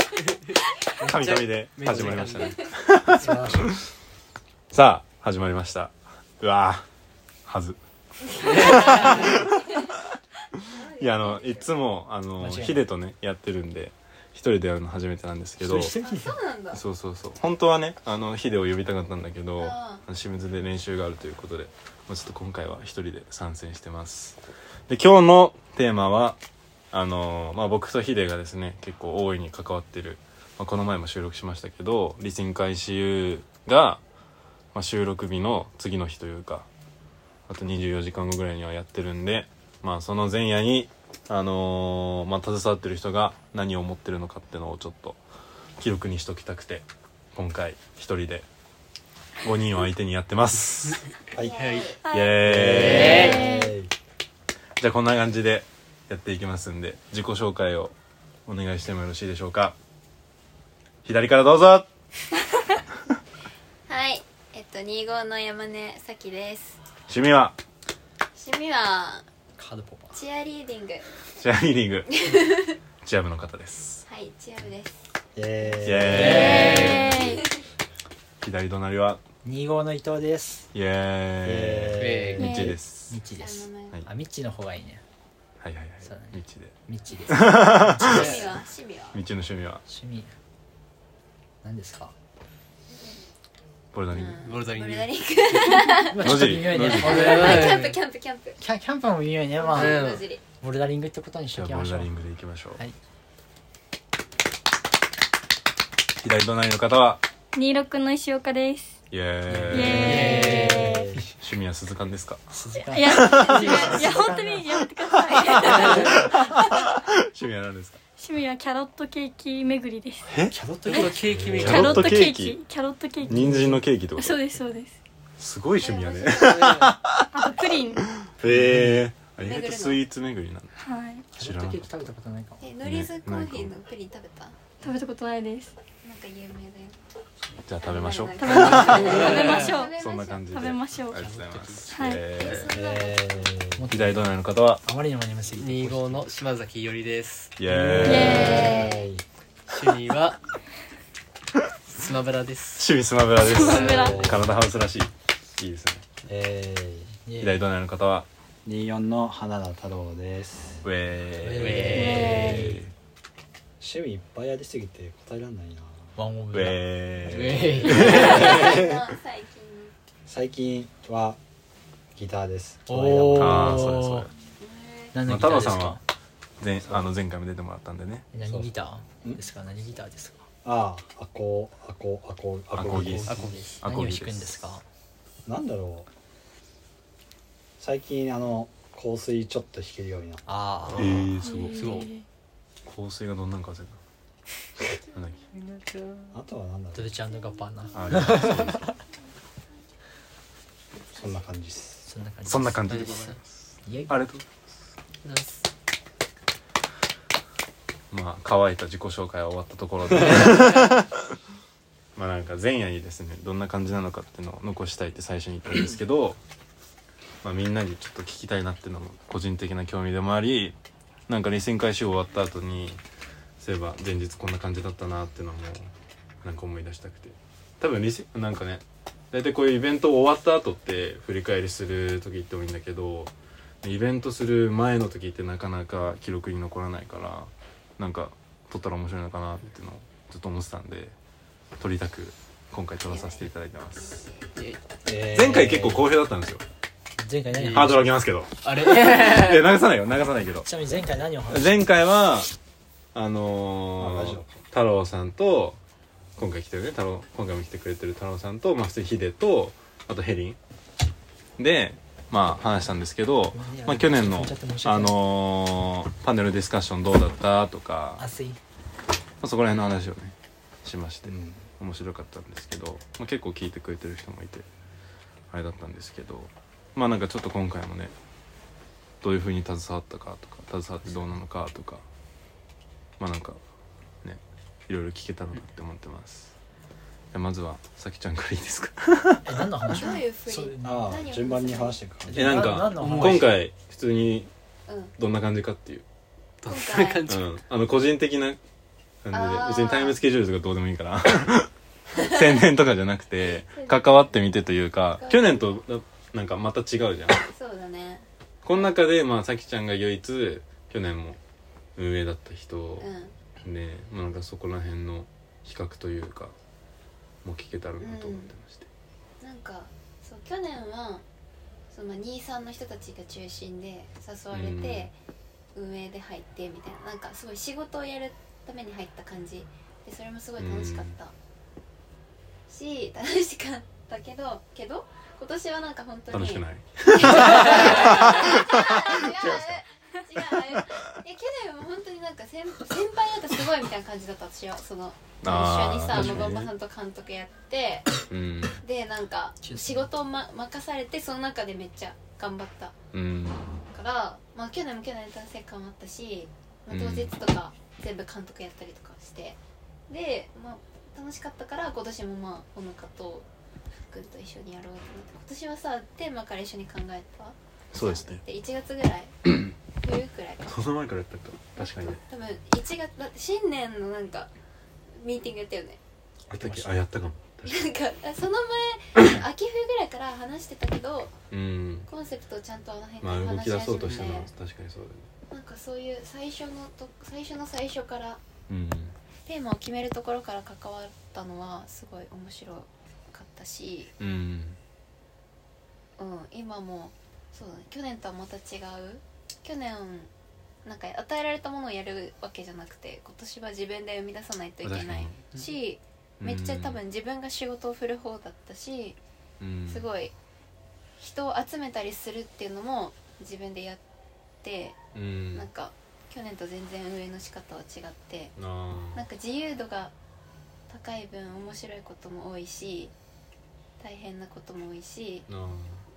イ神々で始まりましたねさあ始まりましたうわーはずいやあのいつもあ間の違いないヒデとねやってるんで一人でやるの初めてなんですけどそうなんだそうそうそう本当はねあのヒデを呼びたかったんだけどあ清水で練習があるということでもうちょっと今回は一人で参戦してますで今日のテーマはあのーまあ、僕とヒデがですね結構大いに関わってる、まあ、この前も収録しましたけど「リスン開始 u が、まあ、収録日の次の日というかあと24時間後ぐらいにはやってるんで、まあ、その前夜に、あのーまあ、携わってる人が何を思ってるのかっていうのをちょっと記録にしときたくて今回一人で5人を相手にやってますはいはいイエーイえじゃあこんな感じでやっていきますんで自己紹介をお願いしてもよろしいでしょうか左からどうぞはいえっと2号の山根咲希です趣味は趣味はカードポーチアリーディングチアリーディング チア部の方ですはいチア部ですーイえエーイ左隣はー2号の伊藤ですイエえーイイミッエーイチーですみっちですあのはいあみっちの方がいいねはいはいはいそうだねミッチーでみっ ちです趣味は趣味はミッチーの趣味は趣味何ですかボルダリングボルダリングボルダリング今ちょっと微妙いね野尻ボルダリングあキャンプキャンプキャンプキャキャンプも微妙いねまあうん野尻ボルダリングってことにしじとゃきあボまルしょダうリングでいきましょうはい左隣の方は二六の石岡です。イエーイイエー趣味は鈴鹿ですか 静かイ。いや、いや、本当にやめてください。趣味は何ですか趣味はキャロットケーキ巡りです。キャロットとケいうこーとケーキメキーカキャャーロロッットトケケーーキキ、キャロットケーキ。人参のケーキってことそうです、そうです。すごい趣味やねあとプリン。ええ意巡外るのとスイーツ巡りなんだはい。知キらなかっ食べたことないかもえノリズコーヒーのプリン食べた食べたことないです。なんか有名だよたじゃあ食べましょう食食べましょう。食べましょう。そんな感じで食べましょうありがとうございますはいえーえーもっと左隣の方はあまりにも眠すぎて2号の島崎よりですイイエーイエえ趣味はスマブラです趣味スマブラですスマブラカナダハウスらしいいいですねーえーイエー左隣の方は24の花田太郎ですウェーイえウ趣味いっぱいやりすぎて答えられないなワンオブだーェーイイね最近最近はギターですおーああそうやそうや何まのあギ太ター郎ですさんかは前あの前回も出てもらったんでね何ギタそーうんですか何ギターですかああアコーアコーアコーアコギアコギですア何コをギ弾ですくんですかなんだろう最近あの香水ちょっと弾けるようになっあえあーすごいすごい香水がどんなんか忘れたなんだっけたあとはなんだドろうルチアンドガッパーナあーそうそうそうそんな感じですそんな感じそんな感あじりがとでうごすざいますじありがとうまあ乾いた自己紹介は終わったところでまあなんか前夜にですねどんな感じなのかっていうのを残したいって最初に言ったんですけどまあみんなにちょっと聞きたいなっていうのも個人的な興味でもありなんかレッスン回収終わった後にそういえば前日こんな感じだったなっていうのもなんか思い出したくて多分リセなんかね大体こういうイベント終わった後って振り返りする時って多いんだけどイベントする前の時ってなかなか記録に残らないからなんか撮ったら面白いのかなっていうのをずっと思ってたんで撮りたく今回撮らさせていただいてます前回結構好評だったんですよ前回何えー話ハードル上げますけどあれいや流さないよ流さないけどちなみに前回何を話した前回はああのラジーオ、太郎さんと今回来てるね太郎今回も来てくれてる太郎さんと、まあ、普通にヒデとあとヘリンでまあ話したんですけど、まあ、去年の、あのーパネルディスカッションどうだったとか、ま熱いあ、そこら辺の話をねしまして、うん面白かったんですけど、まあ、結構聞いてくれてる人もいてあれだったんですけどまあなんかちょっと今回もねどういうふうに携わったかとか携わってどうなのかとかまあなんかねいろいろ聞けたらなって思ってますゃあまずはさきちゃんからいいですかえ何の話どういう振それりあ何あを順番に話していく感じえなん何かの話今回普通にうんどんな感じかっていう、ど今ん回な感じうかん、あの個人的な感じあでー別にタイムスケジュールとかどうでもいいから 宣伝とかじゃなくて関わってみてというか去年となんかまた違うじゃんそうだねこの中でまあさきちゃんが唯一去年も運営だった人うんで、まあ、なんかそこら辺の比較というかもう聞けたらなと思ってまして、なんかそう去年はその兄さんの人たちが中心で誘われて、運営で入ってみたいななんかすごい仕事をやるために入った感じでそれもすごい楽しかった、し楽しかったけどけど今年はなんか本当に楽しくないい違う違ういや去年は本当になんか先先輩だとすごいみたいな感じだった私はその一緒にあー確さかにね信岡さんと監督やってうんでなんか仕事を、ま、任されてその中でめっちゃ頑張ったうんから、まあ、去年も去年で達成感もあったし、まあ、うん当日とか全部監督やったりとかして、で、まあ、楽しかったから今年もまあほのかとふっくんと一緒にやろうと思って今年はさテーマから一緒に考えたそうですねで1月ぐ らい冬くらいかその前からやったか確かにね多分1月だって新年のなんかミーティングやったよねあったっけあやったかも確かなんかあその 前秋冬ぐらいから話してたけどにうんコンセプトをちゃんとあの辺まあ動話きし出始そめうてとしたのは確かにそうなんかそういう最初のと最初の最初からだねテーマを決めるところから関わったのはすごい面白かったし、うんうんうん、今もそうだね去年とはまた違う去年なんか与えられたものをやるわけじゃなくて今年は自分で生み出さないといけないし、めっちゃ多分自分が仕事を振る方だったし、すいごい人を集めたりするっていうのも自分でやって、うんなんか去年と全然運営の仕方は違って。あなんか自由度が高い分面白いことも多いし大変なことも多いしーあー